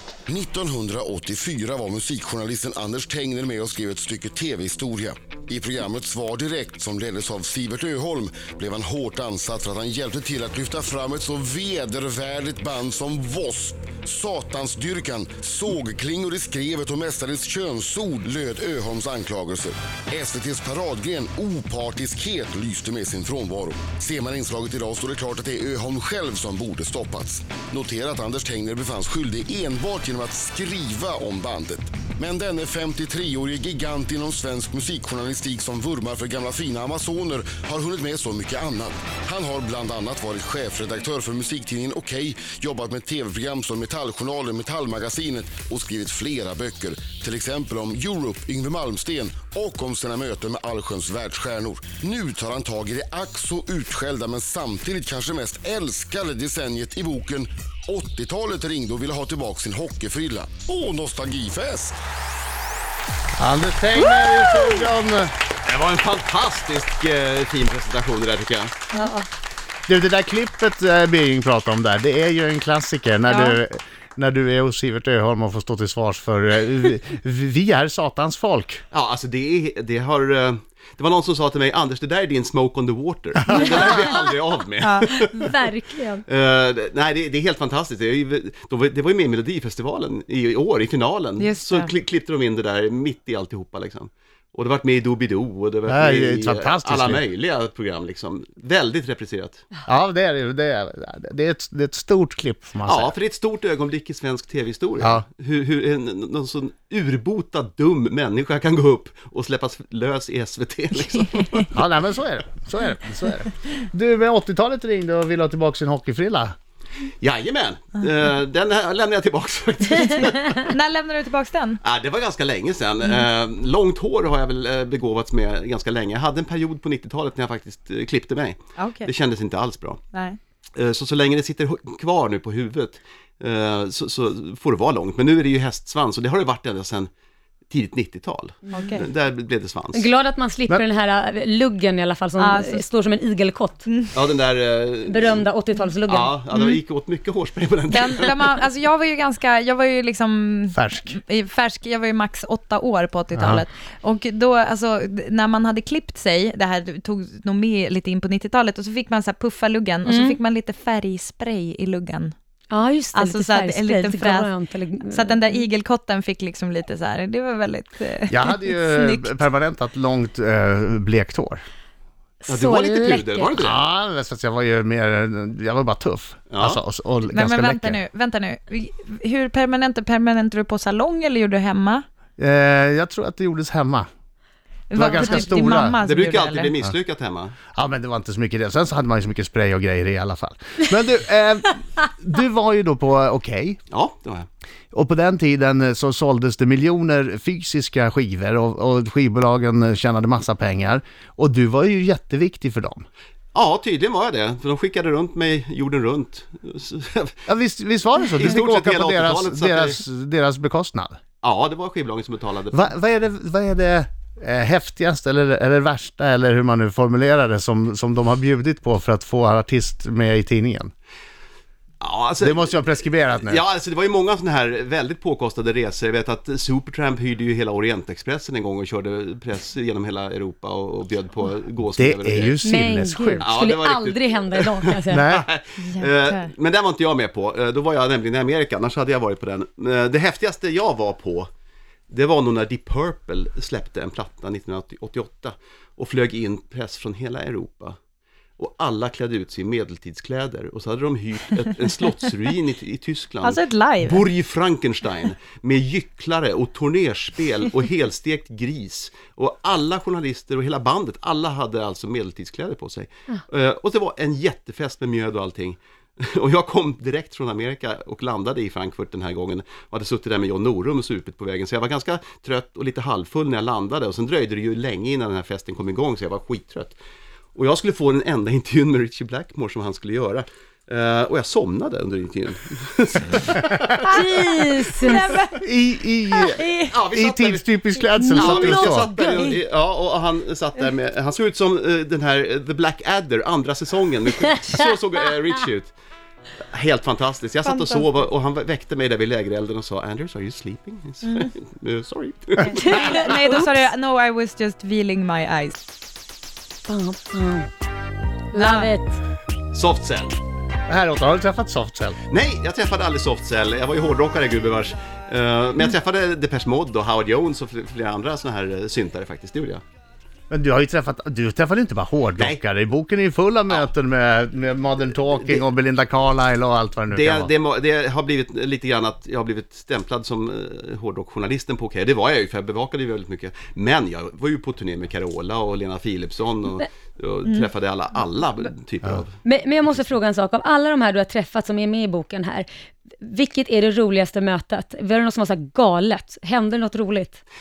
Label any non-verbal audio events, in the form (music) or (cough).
1984 var musikjournalisten Anders Tengner med och skrev ett stycke tv-historia. I programmet Svar direkt, som leddes av Sivert Öholm, blev han hårt ansatt för att han hjälpte till att lyfta fram ett så vedervärdigt band som W.A.S.P. Satansdyrkan, sågklingor i skrevet och mästarens könsord löd Öholms anklagelse. SVTs paradgren opartiskhet lyste med sin frånvaro. Ser man inslaget idag står det klart att det är Öholm själv som borde stoppats. Notera att Anders Tengner befanns skyldig enbart genom att skriva om bandet. Men denne 53-årige gigant inom svensk musikjournalistik som vurmar för gamla fina amazoner har hunnit med så mycket annat. Han har bland annat varit chefredaktör för musiktidningen Okej, jobbat med tv-program som Metalljournalen, Metallmagasinet och skrivit flera böcker. Till exempel om Europe, Yngwie Malmsteen och om sina möten med allsköns världsstjärnor. Nu tar han tag i det ack så utskällda men samtidigt kanske mest älskade decenniet i boken 80-talet ringde och ville ha tillbaka sin hockeyfrilla. Åh, nostalgifest! Anders Tengner i studion. Det var en fantastisk eh, fin presentation det där tycker jag. Du, det där klippet eh, Birging pratade om där, det är ju en klassiker när Ja. du när du är hos Sivert Öholm och får stå till svars för eh, vi, vi är satans folk. Ja, alltså det, är- det har... eh, Det var någon som sa till mig, Anders det där är din smoke on the water. (laughs) Det där blir jag aldrig av med. Ja, verkligen. Eh, det- nej, det, det är helt fantastiskt. Det, är ju- då var- det var ju med i Melodifestivalen i, i år, i finalen. Just så det. kli, klippte de in det där mitt i alltihopa liksom. Och det har varit med i Doobidoo och det har Det här varit är med ett i eh, fantastiskt alla liv. möjliga program liksom. Väldigt repriserat. Ja, det är det ju. det. Är, det, är ett, det är ett stort klipp får man Ja, säga. för det är ett stort ögonblick i svensk tv-historia. Ja. Hur, hur en, någon sån urbota dum människa kan gå upp och släppas lös i (laughs) SVT liksom. Ja, nej, men så är det. Så är det. Så är det. Du, med 80-talet ringde och ville ha tillbaka sin hockeyfrilla. Jajamän, eh, den här lämnar jag tillbaks (laughs) faktiskt. När lämnar du tillbaka den? Ah, det var ganska länge sedan. Eh, långt hår har jag väl eh, begåvats med ganska länge. Jag hade en period på 90-talet när jag faktiskt eh, klippte mig. Ja, Okej. Det kändes inte alls bra. Nej. Eh, Så så länge det sitter hu- kvar nu på huvudet eh, så, så får det vara långt. Men nu är det ju hästsvans och det har det varit ända sedan tidigt 90-tal. Okej. Där blev det svans. Glad att man slipper Men- den här äh, luggen i alla fall som Ja, alltså. står som en igelkott. Ja, den där... eh, Berömda 80-talsluggen. Ja, ja, det gick åt mycket hårspray på den tiden. Den, där man, alltså jag var ju ganska, jag var ju liksom Färsk. i färsk, jag var ju max åtta år på 80-talet. Och då, alltså, d- när man hade klippt sig, det här tog nog med lite in på 90-talet, och så fick man så här puffa luggen, och Mm. så fick man lite färgspray i luggen. Ja, just det. Alltså lite så att en färgspray, liten lite fräs- grönt eller- Så att den där Mm. igelkotten fick liksom lite så här, det var väldigt eh, Jag hade ju (laughs) snyggt. permanentat långt eh, blekt hår. Ja, du Så var lite pudel, läckert. var du inte det? Ja, så att jag var ju mer, jag var bara tuff. Ja. Alltså, och, och Men, ganska men vänta läcker. nu, vänta nu. Hur permanent, permanentar du på salong eller gjorde du hemma? Eh, jag tror att det gjordes hemma. var ganska typ din stora. mamma som Det gjorde brukar alltid eller? bli misslyckat hemma. Ja, men det var inte så mycket det. Sen så hade man ju så mycket spray och grejer i alla fall. Men du, eh, du var ju då på eh, Okej. Ja, det var jag. Och på den tiden eh, så såldes det miljoner fysiska skivor och, och skivbolagen eh, tjänade massa pengar. Och du var ju jätteviktig för dem. Ja, tydligen var jag det, för de skickade runt mig jorden runt. (laughs) Så- Ja, visst, visst var det så? I Du fick stort sett åka hela på deras, 80-talet så att deras, deras bekostnad. Ja, det var skivbolagen som betalade. Va, vad är det, vad är det eh, häftigaste eller, eller värsta eller hur man nu formulerar det som, som de har bjudit på för att få artist med i tidningen? Ja, alltså, Det måste jag ha preskriberat nu. Ja, alltså det var ju många sådana här väldigt påkostade resor. Jag vet att Supertramp hyrde ju hela Orientexpressen en gång och körde press genom hela Europa och, och bjöd på Det gåslever är och grejer. ju Men gud, sinnessjukt. Ja, skulle det var riktigt- aldrig hända idag kan jag säga. Nej, (laughs) Eh, Men den var inte jag med på. Eh, Då var jag nämligen i Amerika, annars hade jag varit på den. Eh, Det häftigaste jag var på, det var nog när Deep Purple släppte en platta 1988 och flög in press från hela Europa. Och alla klädde ut sig i medeltidskläder och så hade de hyrt ett, en slottsruin i, i Tyskland. Alltså ett live. Borg Frankenstein med gycklare och turnerspel och helstekt gris. Och alla journalister och hela bandet, alla hade alltså medeltidskläder på sig. Eh, Och det var en jättefest med mjöd och allting. (laughs) Och jag kom direkt från Amerika och landade i Frankfurt den här gången och hade suttit där med John Norum och supit på vägen. Så jag var ganska trött och lite halvfull när jag landade och sen dröjde det ju länge innan den här festen kom igång så jag var skittrött. Och jag skulle få den enda (laughs) intervjun med Richie Blackmore som han skulle göra. Eh, och jag somnade under intervjun. (laughs) Jesus! i, i, Ja, vi i satt där- tidstypisk klädsel Ja, satt du men och jag så. satt där, ja, och han satt där med, han såg ut som eh, den här eh, The Black Adder, andra säsongen. Så såg eh, Rich ut. Helt fantastiskt. Jag satt och Fantastiskt. sov och han väckte mig där vid lägerelden och sa Anders, are you sleeping? (laughs) I said, "Eh, Sorry. Nej, då sa du no I was just feeling my eyes. Bam, bam. Love (laughs) it. Soft cell. Häråt, har du träffat Softcell? Nej, jag träffade aldrig Soft Cell. Jag var ju hårdrockare gudbevars. Eh, Men jag träffade Depeche Mode och Howard Jones och fl- flera andra såna här eh, syntare faktiskt. Det gjorde jag. Men du har ju träffat, du träffade inte bara hårdrockare. I boken är ju full av möten med, med Modern Talking och Belinda Carlisle och allt vad det nu kan Det, vara. det, må- det har blivit lite grann att jag har blivit stämplad som eh, hårdrockjournalisten på Okej. Det var jag ju för jag bevakade ju väldigt mycket. Men jag var ju på turné med Carola och Lena Philipsson och, och träffade alla, alla typer av... Men, men jag måste fråga en sak. Av alla de här du har träffat som är med i boken här, vilket är det roligaste mötet? Var det något som var så här galet? Hände det något roligt?